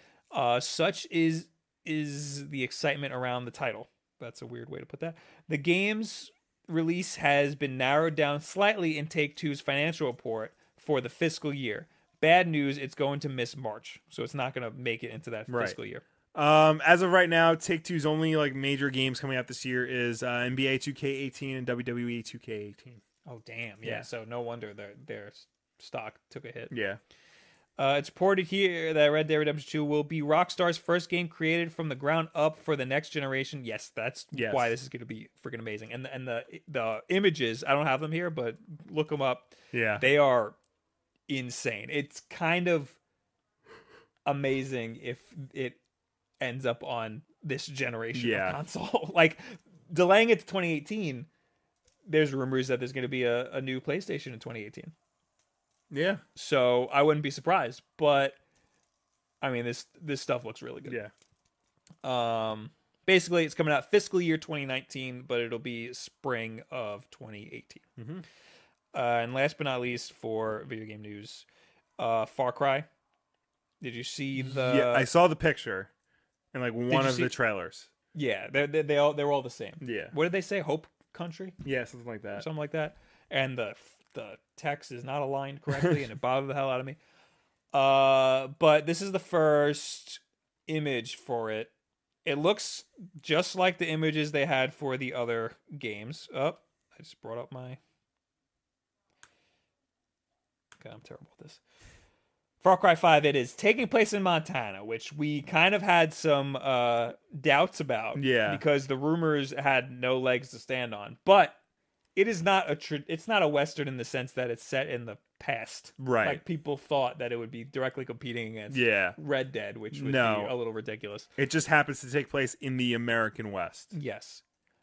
Uh, such is is the excitement around the title. That's a weird way to put that. The game's release has been narrowed down slightly in Take Two's financial report for the fiscal year. Bad news, it's going to miss March, so it's not going to make it into that Right. fiscal year. Um, as of right now, Take Two's E only like major games coming out this year is uh, NBA 2K18 and WWE 2K18. Oh damn! Yeah. Yeah. So no wonder their their stock took a hit. Yeah. Uh, it's reported here that Red Dead Redemption 2 will be Rockstar's first game created from the ground up for the next generation. Yes, that's Yes. why this is going to be freaking amazing. And and the the images, I don't have them here, but look them up. Yeah. They are insane. It's kind of amazing if it ends up on this generation Yeah. of console. like delaying it to 2018, there's rumors that there's going to be a, a new PlayStation in 2018 yeah. so I wouldn't be surprised. But I mean, this this stuff looks really good. Yeah. Um, basically, it's coming out fiscal year 2019, but it'll be spring of 2018. Mhm. Uh, and last but not least, for video game news, uh, Far Cry. Did you see the? yeah. I saw the picture in like one you of see- the trailers. yeah, they're, they they all they're all the same. Yeah. Uh, What did they say? Hope Country. Yeah, something like or that. something like that. And the the text is not aligned correctly, and it bothered the hell out of me. Uh, but this is the first image for it. It looks just like the images they had for the other games. Up, I just brought up my. God, I'm terrible at this. Far Cry 5, it is taking place in Montana, which we kind of had some uh, doubts about. Yeah. Because the rumors had no legs to stand on. But it is not a tr- it's not a western in the sense that it's set in the past. Right. Like people thought that it would be directly competing against yeah. Red Dead, which would No. be a little ridiculous. It just happens to take place in the American West. Yes.